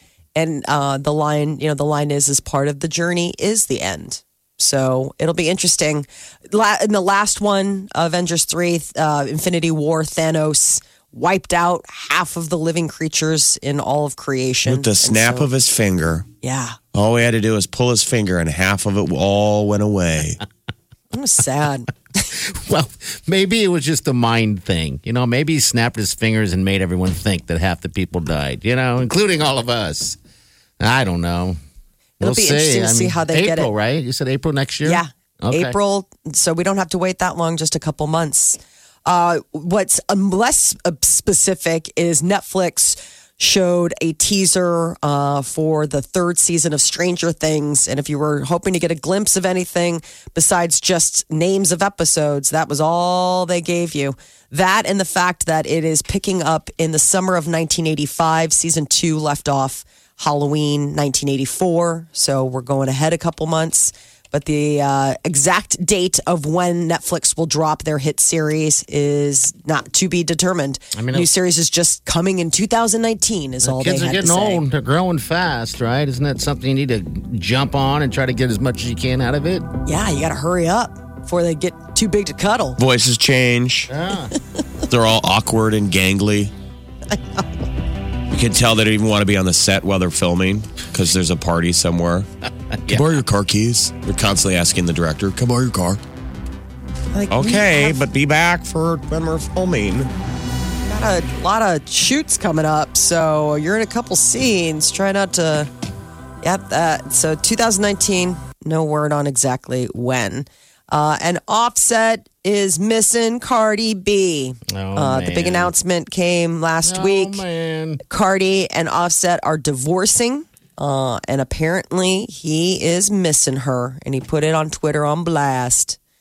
and uh, the line, you know, the line is, "Is part of the journey is the end." So it'll be interesting. La- in the last one, Avengers three, uh, Infinity War, Thanos wiped out half of the living creatures in all of creation With the snap so- of his finger, yeah. all we had to do was pull his finger and half of it all went away. It was sad. Well, maybe it was just a mind thing. You know, maybe he snapped his fingers and made everyone think that half the people died, you know, including all of us. I don't know. It'll be interesting to see how they April, get it. right? You said April next year? Yeah. Okay. April. So we don't have to wait that long, just a couple months. Uh, what's um, less uh, specific is Netflix showed a teaser uh, for the third season of Stranger Things. And if you were hoping to get a glimpse of anything besides just names of episodes, that was all they gave you. That and the fact that it is picking up in the summer of 1985. Season two left off Halloween 1984. So we're going ahead a couple months. But the uh, exact date of when Netflix will drop their hit series is not to be determined. I mean, new series is just coming in 2019. Is all Kids they are had getting to say. old. They're growing fast, right? Isn't that something you need to jump on and try to get as much as you can out of it? Yeah, you got to hurry up before they get too big to cuddle. Voices change. Yeah. They're all awkward and gangly. You can tell they don't even want to be on the set while they're filming because there's a party somewhere. Come borrow your car keys. They're constantly asking the director, "Come borrow your car." Like, Okay, have but be back for when we're filming. got a lot of shoots coming up, so you're in a couple scenes. Try not to. Yep, that. So 2019, no word on exactly when. Uh, and Offset is missing Cardi B. Oh, uh, the big announcement came last Oh, week. man. Cardi and Offset are divorcing. Uh, and apparently he is missing her and he put it on Twitter on blast.